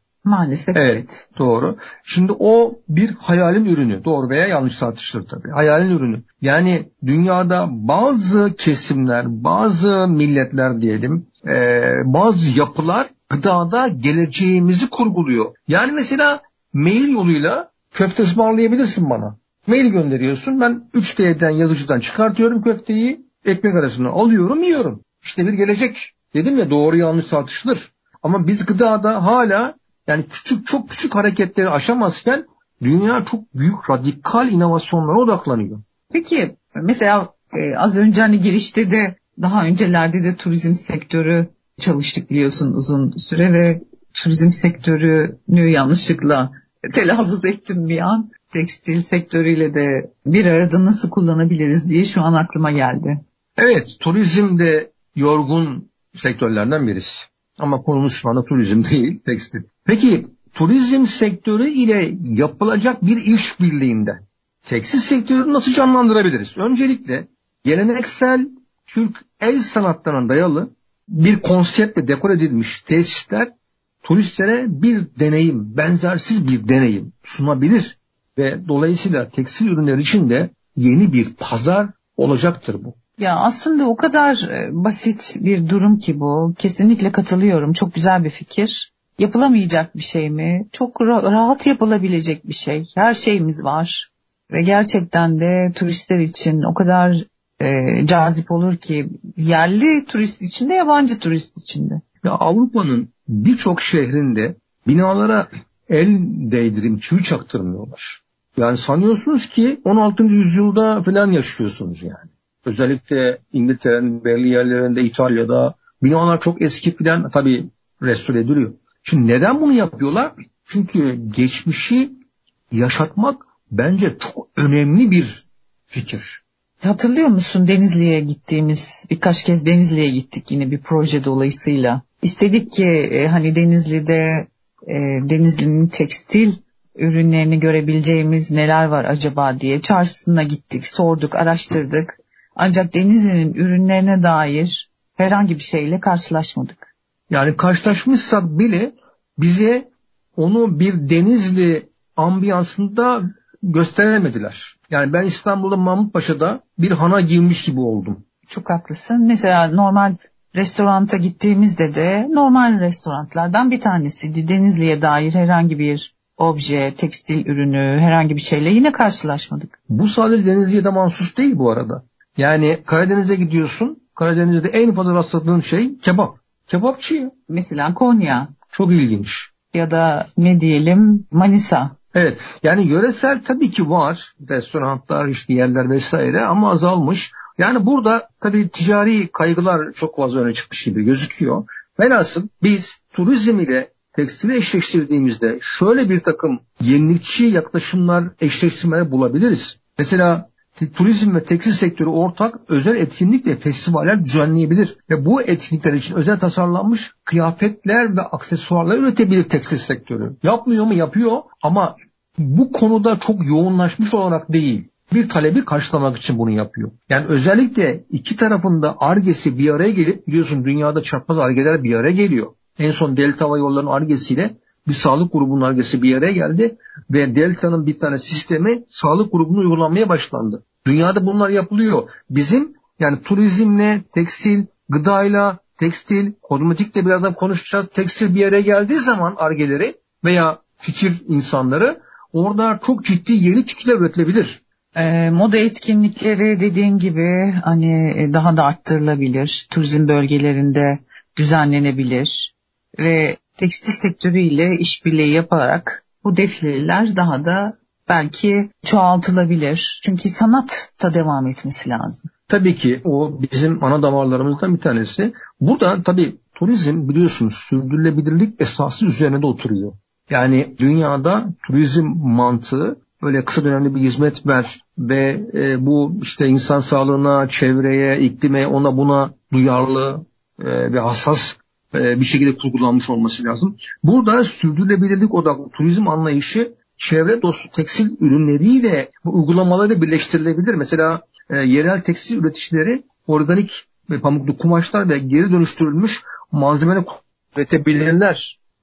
Maalesef evet. evet. Doğru. Şimdi o bir hayalin ürünü. Doğru veya yanlış tartışılır tabii. Hayalin ürünü. Yani dünyada bazı kesimler, bazı milletler diyelim, e, bazı yapılar gıdada geleceğimizi kurguluyor. Yani mesela mail yoluyla köfte ısmarlayabilirsin bana. Mail gönderiyorsun. Ben 3D'den yazıcıdan çıkartıyorum köfteyi. Ekmek arasına alıyorum yiyorum. İşte bir gelecek. Dedim ya doğru yanlış tartışılır. Ama biz gıdada hala yani küçük çok küçük hareketleri aşamazken dünya çok büyük radikal inovasyonlara odaklanıyor. Peki mesela e, az önce hani girişte de Daha öncelerde de turizm sektörü çalıştık biliyorsun uzun süre ve turizm sektörünü yanlışlıkla telaffuz ettim bir an. Tekstil sektörüyle de bir arada nasıl kullanabiliriz diye şu an aklıma geldi. Evet, turizm de yorgun sektörlerden birisi. Ama konumuz şu anda turizm değil, tekstil. Peki turizm sektörü ile yapılacak bir iş birliğinde tekstil sektörünü nasıl canlandırabiliriz? Öncelikle geleneksel Türk el sanatlarına dayalı bir konseptle dekor edilmiş tesisler turistlere bir deneyim, benzersiz bir deneyim sunabilir ve dolayısıyla tekstil ürünler için de yeni bir pazar olacaktır bu. Ya aslında o kadar e, basit bir durum ki bu. Kesinlikle katılıyorum. Çok güzel bir fikir. Yapılamayacak bir şey mi? Çok rahat yapılabilecek bir şey. Her şeyimiz var. Ve gerçekten de turistler için o kadar e, cazip olur ki yerli turist için de yabancı turist için de. Ya Avrupa'nın birçok şehrinde binalara el değdirim çivi çaktırmıyorlar. Yani sanıyorsunuz ki 16. yüzyılda falan yaşıyorsunuz yani. Özellikle İngiltere'nin belli yerlerinde, İtalya'da binalar çok eski falan tabii restore ediliyor. Şimdi neden bunu yapıyorlar? Çünkü geçmişi yaşatmak bence çok önemli bir fikir. Hatırlıyor musun Denizli'ye gittiğimiz birkaç kez Denizli'ye gittik yine bir proje dolayısıyla. İstedik ki e, hani Denizli'de e, Denizli'nin tekstil ürünlerini görebileceğimiz neler var acaba diye çarşısına gittik, sorduk, araştırdık. Ancak Denizli'nin ürünlerine dair herhangi bir şeyle karşılaşmadık. Yani karşılaşmışsak bile bize onu bir Denizli ambiyansında gösteremediler. Yani ben İstanbul'da Mahmutpaşa'da bir hana girmiş gibi oldum. Çok haklısın. Mesela normal restoranta gittiğimizde de normal restoranlardan bir tanesiydi. Denizli'ye dair herhangi bir obje, tekstil ürünü, herhangi bir şeyle yine karşılaşmadık. Bu sadece Denizli'ye de mahsus değil bu arada. Yani Karadeniz'e gidiyorsun. Karadeniz'de en fazla rastladığın şey kebap. Kebapçı. Mesela Konya. Çok ilginç. Ya da ne diyelim Manisa. Evet yani yöresel tabii ki var restoranlar işte yerler vesaire ama azalmış. Yani burada tabii ticari kaygılar çok fazla öne çıkmış gibi gözüküyor. Velhasıl biz turizm ile tekstili eşleştirdiğimizde şöyle bir takım yenilikçi yaklaşımlar eşleştirmeler bulabiliriz. Mesela turizm ve tekstil sektörü ortak özel etkinlik ve festivaller düzenleyebilir ve bu etkinlikler için özel tasarlanmış kıyafetler ve aksesuarlar üretebilir tekstil sektörü. Yapmıyor mu? Yapıyor ama bu konuda çok yoğunlaşmış olarak değil. Bir talebi karşılamak için bunu yapıyor. Yani özellikle iki tarafında argesi bir araya gelip biliyorsun dünyada çarpmaz argeler bir araya geliyor. En son Delta Hava Yolları'nın argesiyle bir sağlık grubunun argesi bir araya geldi ve Delta'nın bir tane sistemi sağlık grubunu uygulanmaya başlandı. Dünyada bunlar yapılıyor. Bizim yani turizmle, tekstil, gıdayla, tekstil, kozmetikle birazdan konuşacağız. Tekstil bir yere geldiği zaman argeleri veya fikir insanları orada çok ciddi yeni fikirler üretilebilir. E, moda etkinlikleri dediğin gibi hani e, daha da arttırılabilir. Turizm bölgelerinde düzenlenebilir ve tekstil sektörüyle işbirliği yaparak bu defileler daha da belki çoğaltılabilir. Çünkü sanat da devam etmesi lazım. Tabii ki o bizim ana damarlarımızdan bir tanesi. Burada tabii turizm biliyorsunuz sürdürülebilirlik esası üzerine de oturuyor. Yani dünyada turizm mantığı böyle kısa dönemli bir hizmet ver ve e, bu işte insan sağlığına, çevreye, iklime, ona buna duyarlı e, ve hassas bir şekilde kurgulanmış olması lazım. Burada sürdürülebilirlik odaklı turizm anlayışı çevre dostu tekstil ürünleriyle bu uygulamaları birleştirilebilir. Mesela e, yerel tekstil üreticileri organik ve pamuklu kumaşlar ve geri dönüştürülmüş malzemeler üretebilirler.